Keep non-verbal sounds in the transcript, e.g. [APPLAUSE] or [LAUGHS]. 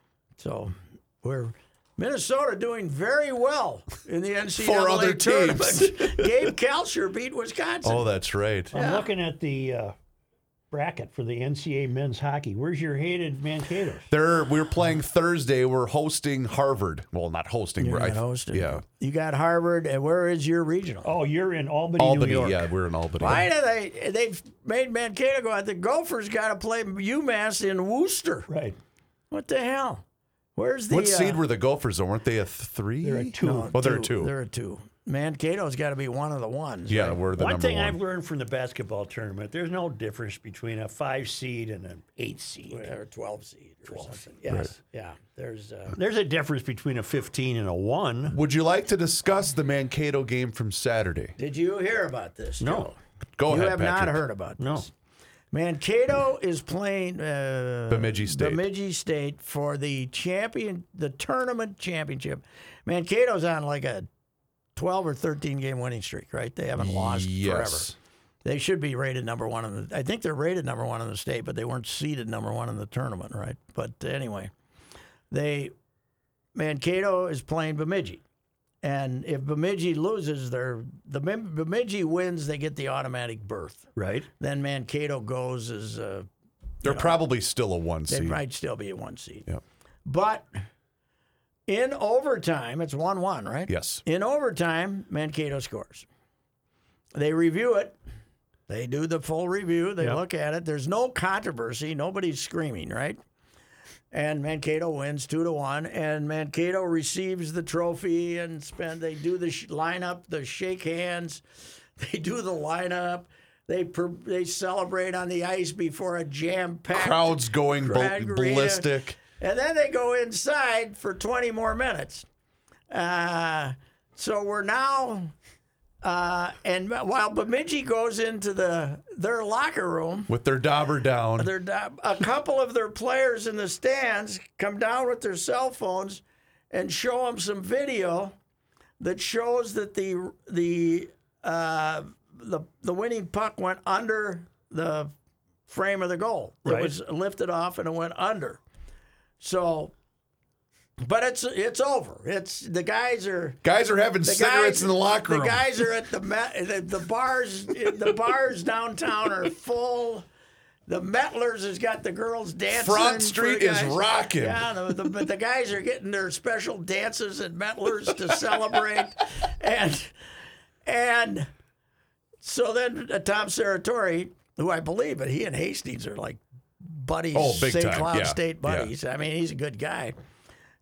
So we're Minnesota doing very well in [LAUGHS] the NCAA For other tournament. teams. [LAUGHS] Gabe Kalscher beat Wisconsin. Oh, that's right. I'm looking at the uh, bracket for the NCAA men's hockey. Where's your hated Mankatos? They're we're playing Thursday. We're hosting Harvard. Well, not hosting. You're we're- I- not hosted. Yeah. You got Harvard, and where is your regional? Oh, you're in Albany, Albany. New York. Yeah, we're in Albany. Why do they? They've made Mankato go out. The Gophers got to play UMass in Worcester. Right. What the hell? Where's the? What seed uh, were the Gophers on? Weren't they a three? They're a two. no, Oh, there are two. There are two. Mankato's got to be one of the ones. yeah, we're the One number thing one. I've learned from the basketball tournament, there's no difference between a five seed and an eight seed. Or twelve seed. Or something. Yes. Yeah. There's. Uh, There's a difference between a 15 and a one. Would you like to discuss the Mankato game from Saturday? did you hear about this? No. Joe? Go you ahead, have Patrick. not heard about this. No. Mankato is playing uh, Bemidji State. Bemidji State for the champion, the tournament championship. Mankato's on like a twelve or thirteen game winning streak, right? They haven't lost Yes. forever. They should be rated number one in the. I think they're rated number one in the state, but they weren't seeded number one in the tournament, right? But anyway, they Mankato is playing Bemidji, and if Bemidji loses, they're the Bem- Bemidji wins, they get the automatic berth. Right. Then Mankato goes as uh, They're probably still a one they seed. might still be a one seed. Yep. But in overtime, it's one one, right? Yes. In overtime, Mankato scores. They review it. They do the full review. They look at it. There's no controversy. Nobody's screaming, right? And Mankato wins two to one. And Mankato receives the trophy and spend. They do the sh- lineup, the shake hands. [LAUGHS] They do the lineup. They per- they celebrate on the ice before a jam packed Crowds going bal- Crowd arena. ballistic. and then they go inside for 20 more minutes. Uh, so we're now, uh, and while Bemidji goes into the their locker room, With their dauber down. their a couple of their players in the stands come down with their cell phones and show them some video that shows that the the uh, the the winning puck went under the frame of the goal. It Right. was lifted off and it went under. So, but it's it's over. It's the guys are guys are having cigarettes in the locker room. the guys are at the Met, the, the bars. The bars downtown are full. The Metlers has got the girls dancing. Front for Street the is guys. rocking. Yeah, the, the, but the guys are getting their special dances and Metlers [LAUGHS] to celebrate, and and so then uh, Tom Serratori, who I believe, but he and Hastings are like buddies, Oh, big St. time. Cloud Yeah, State yeah. buddies. I mean, he's a good guy,